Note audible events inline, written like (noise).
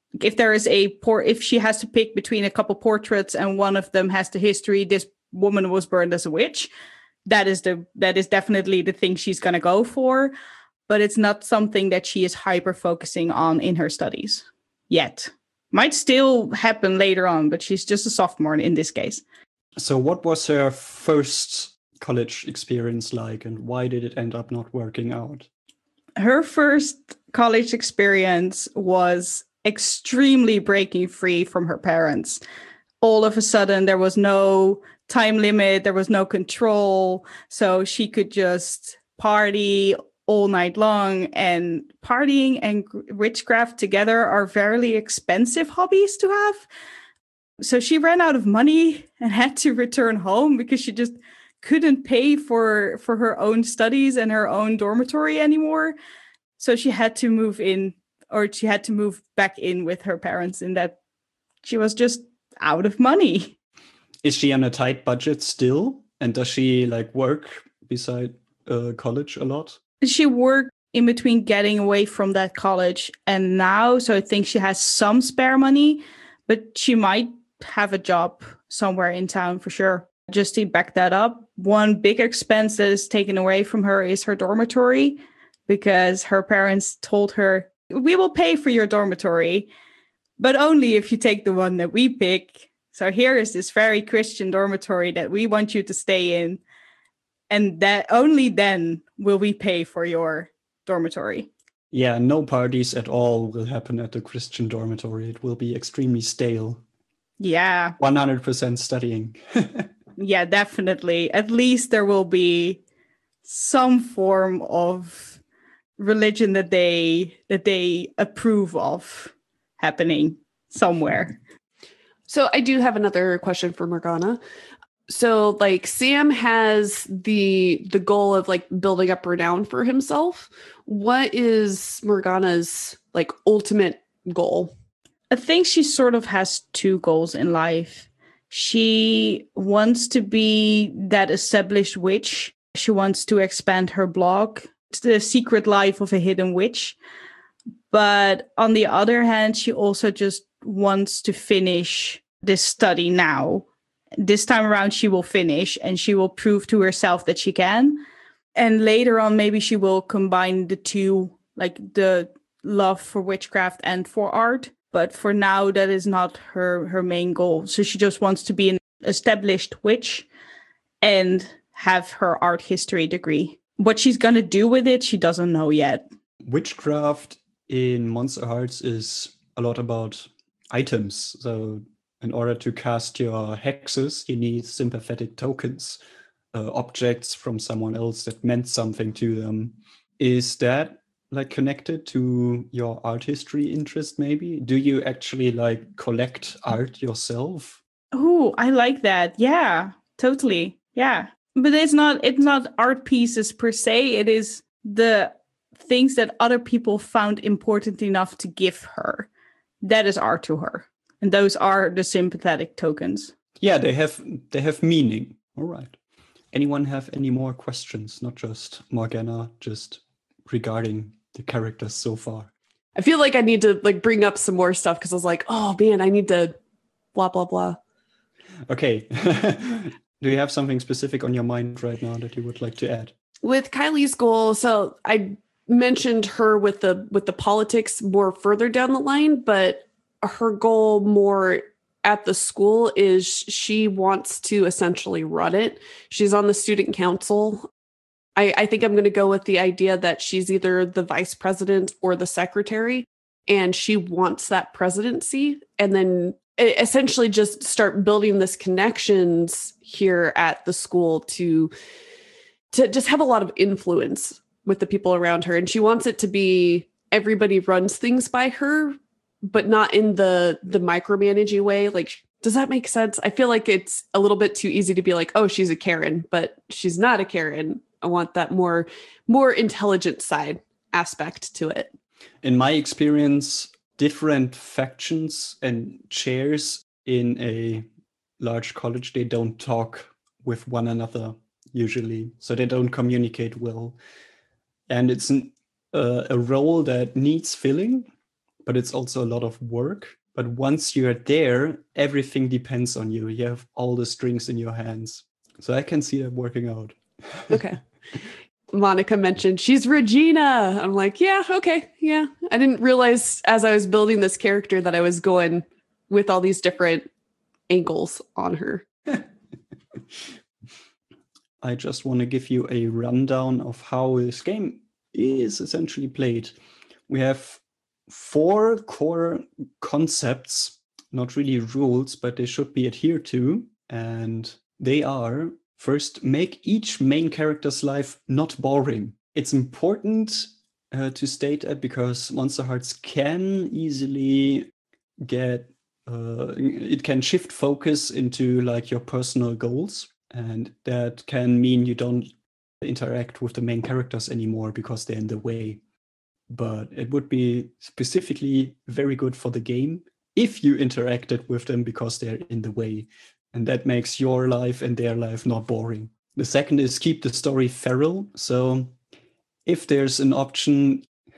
If there is a poor if she has to pick between a couple portraits and one of them has the history, this woman was burned as a witch, that is the that is definitely the thing she's gonna go for. But it's not something that she is hyper focusing on in her studies yet. Might still happen later on, but she's just a sophomore in this case. So, what was her first college experience like, and why did it end up not working out? Her first college experience was extremely breaking free from her parents. All of a sudden, there was no time limit, there was no control. So she could just party all night long. And partying and witchcraft together are fairly expensive hobbies to have. So she ran out of money and had to return home because she just couldn't pay for for her own studies and her own dormitory anymore. So she had to move in or she had to move back in with her parents in that she was just out of money. Is she on a tight budget still? And does she like work beside uh, college a lot? She worked in between getting away from that college and now so i think she has some spare money but she might have a job somewhere in town for sure just to back that up, one big expense that is taken away from her is her dormitory because her parents told her, We will pay for your dormitory, but only if you take the one that we pick. So here is this very Christian dormitory that we want you to stay in. And that only then will we pay for your dormitory. Yeah, no parties at all will happen at the Christian dormitory. It will be extremely stale. Yeah. 100% studying. (laughs) yeah, definitely. At least there will be some form of religion that they that they approve of happening somewhere. So I do have another question for Morgana. So like Sam has the the goal of like building up renown for himself. What is Morgana's like ultimate goal? I think she sort of has two goals in life. She wants to be that established witch. She wants to expand her blog, The Secret Life of a Hidden Witch. But on the other hand, she also just wants to finish this study now. This time around, she will finish and she will prove to herself that she can. And later on, maybe she will combine the two, like the love for witchcraft and for art but for now that is not her her main goal. So she just wants to be an established witch and have her art history degree. What she's going to do with it she doesn't know yet. Witchcraft in monster hearts is a lot about items. So in order to cast your hexes you need sympathetic tokens uh, objects from someone else that meant something to them. Is that like connected to your art history interest maybe? Do you actually like collect art yourself? Oh i like that. Yeah totally. Yeah. But it's not it's not art pieces per se. It is the things that other people found important enough to give her. That is art to her. And those are the sympathetic tokens. Yeah they have they have meaning. All right. Anyone have any more questions? Not just morgana just regarding the characters so far. I feel like I need to like bring up some more stuff because I was like, oh man, I need to blah blah blah. Okay. (laughs) Do you have something specific on your mind right now that you would like to add? With Kylie's goal, so I mentioned her with the with the politics more further down the line, but her goal more at the school is she wants to essentially run it. She's on the student council I, I think I'm going to go with the idea that she's either the vice president or the secretary, and she wants that presidency. And then essentially just start building this connections here at the school to to just have a lot of influence with the people around her and she wants it to be everybody runs things by her but not in the the micromanaging way like does that make sense i feel like it's a little bit too easy to be like oh she's a karen but she's not a karen I want that more more intelligent side aspect to it. In my experience, different factions and chairs in a large college they don't talk with one another usually, so they don't communicate well, and it's an, uh, a role that needs filling, but it's also a lot of work. But once you're there, everything depends on you. You have all the strings in your hands. So I can see that working out. Okay. (laughs) Monica mentioned she's Regina. I'm like, yeah, okay, yeah. I didn't realize as I was building this character that I was going with all these different angles on her. (laughs) I just want to give you a rundown of how this game is essentially played. We have four core concepts, not really rules, but they should be adhered to. And they are first, make each main character's life not boring. It's important uh, to state that because Monster Hearts can easily get uh, it can shift focus into like your personal goals and that can mean you don't interact with the main characters anymore because they're in the way but it would be specifically very good for the game if you interacted with them because they're in the way and that makes your life and their life not boring the second is keep the story feral so if there's an option